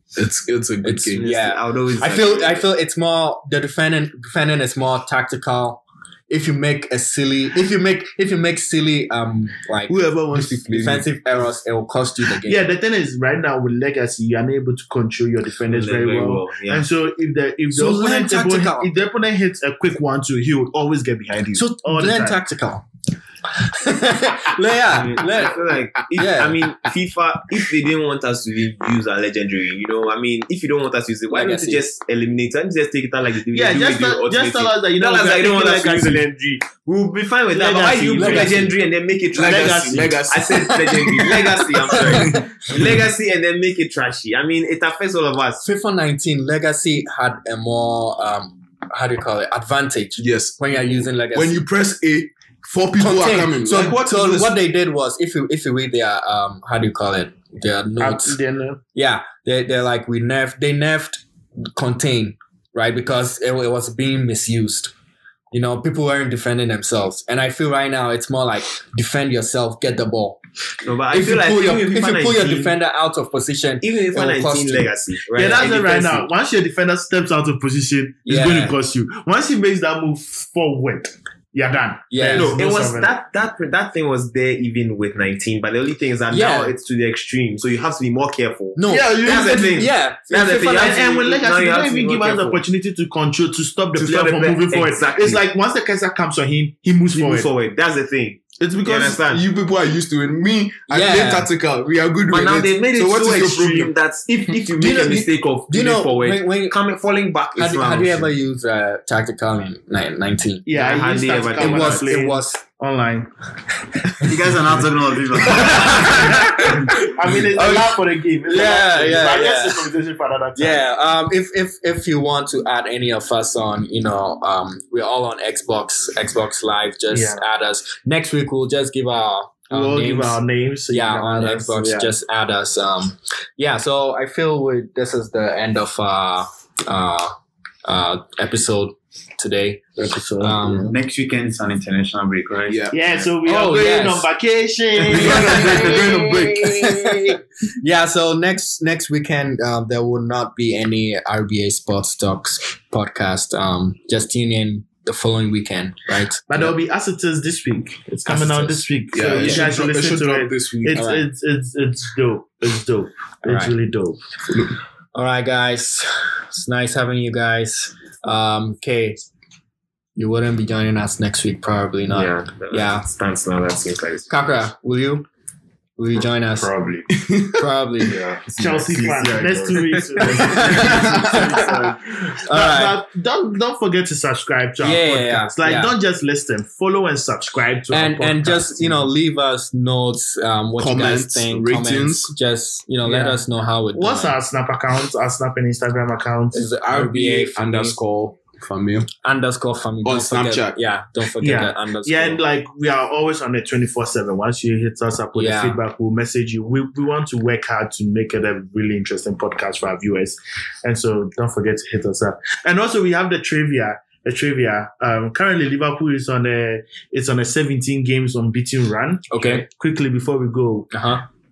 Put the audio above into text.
It's it's a good It's, game. yeah. I would always. I feel I feel it's more the defending defending is more tactical. If you make a silly, if you make if you make silly um like Whoever wants to play, defensive errors, it will cost you the game. yeah, the thing is right now with legacy, you are not able to control your defenders very, well. Yeah. And so if the if the So learn opponent tactical. if the opponent hits a quick one two, he will always get behind you. So all the learn time. tactical. yeah, I mean, I feel like if, Yeah. I mean FIFA. If they didn't want us to use our legendary, you know, I mean, if you don't want us to use it, why don't Legacy. you just eliminate? it? Why don't you just take it out like the yeah, do with just the tell, just tell ultimate us that team? you know Tell us we are that you don't want us taking to use legacy. the legendary. We'll be fine with that. But why Legacy, you use legacy. legendary and then make it trashy? Legacy. I said legendary. legacy. I'm sorry. legacy and then make it trashy. I mean, it affects all of us. FIFA 19 Legacy had a more um how do you call it advantage Yes. when you're using Legacy. When you press A, four people Contain. are coming. So, like, what so is this? what they did was if you if you read their um how do you call it their notes At the end, uh, Yeah, they they're like we nerfed. They nerfed contain right because it, wa- it was being misused. You know, people weren't defending themselves, and I feel right now it's more like defend yourself, get the ball. No, but if I you feel like pull your even if you with FIFA pull your 19, defender out of position, even if it will cost 19 you. legacy, right? yeah, that's And it right defensive. now. Once your defender steps out of position, it's Yeah. going to cost you. Once he makes that move forward, you're done. yeah, No, It was surrender. that that that thing was there even with 19, but the only thing is that Yeah. now it's to the extreme, so you have to be more careful. no, Yeah, you- That's the thing. yeah. That's the thing. FIFA You have And, to and be- with now legacy, you they have don't to be even more give us the careful. opportunity to control to stop the To player stop the from player. moving forward. Exactly. It's like once the Kaiser comes on him, he moves You move forward. forward. That's the thing. It's You understand? because you people are used to it. Me, I Yeah. play tactical. We are good But with now it. they made it so so, what is your extreme problem? that if if you Do you make know- a do- mistake of Do you moving know forward, when, when coming falling back is had, wrong. had you ever used uh, tactical in ni- nineteen? Yeah, Yeah, I hardly used ever that did It when I was played it was online. You guys are not talking about FIFA. I mean, it's a lot for the game. It's a Yeah, lot for yeah, the game. But I guess yeah. it's a conversation for another time. Yeah, um, if if if you want to add any of us on, you know, um, we're all on Xbox, Xbox Live. Just Yeah. add us. Next week we'll just give our, our We'll names. give our names. So you yeah, can on add us. Xbox, Yeah. just add us. Um, yeah. So I feel we, this is the end of uh, uh, uh, episode today. Episode, Um, Next weekend is an international break, right? Yeah. yeah. yeah, so we are Oh, going yes. on vacation. We're going on break. We're going on break. yeah. So next next weekend um, there will not be any RBA Sports Talks podcast. Um, just tune in the following weekend, right? But there'll be as it is this week. It's coming As it out is. this week. Yeah, so it you should guys should drop- it listen should to drop it. this week. It's, Alright. it's it's it's dope. It's dope. It's Alright. really dope. All right, guys. It's nice having you guys. Um, Kay, you wouldn't be joining us next week, probably not. Yeah, Yeah. Stands now. That seems like it's Kakra, will you? Will you join us? Probably. Probably. Yeah. Chelsea See- fan. see how it Next goes. two weeks. All right. But don't don't forget to subscribe to our Yeah, podcast. yeah, like yeah. don't just listen, follow and subscribe to And our podcast. and just you know leave us notes, um, what you guys Comments, think, ratings. comments. Just you know let Yeah. us know how it. what's our Snap account? Our Snap and Instagram account. It's the RBA underscore family. underscore family On Don't forget- Snapchat. Yeah, don't forget Yeah. that underscore. Yeah, and like we are always on it 24 7. Once you hit us up with Yeah. the feedback, we'll message you. We, we want to work hard to make it a really interesting podcast for our viewers. And so don't forget to hit us up. And also, we have the trivia. The trivia. Um, currently, Liverpool is on a it's on a 17 games unbeaten run. okay. Quickly before we go, Uh huh.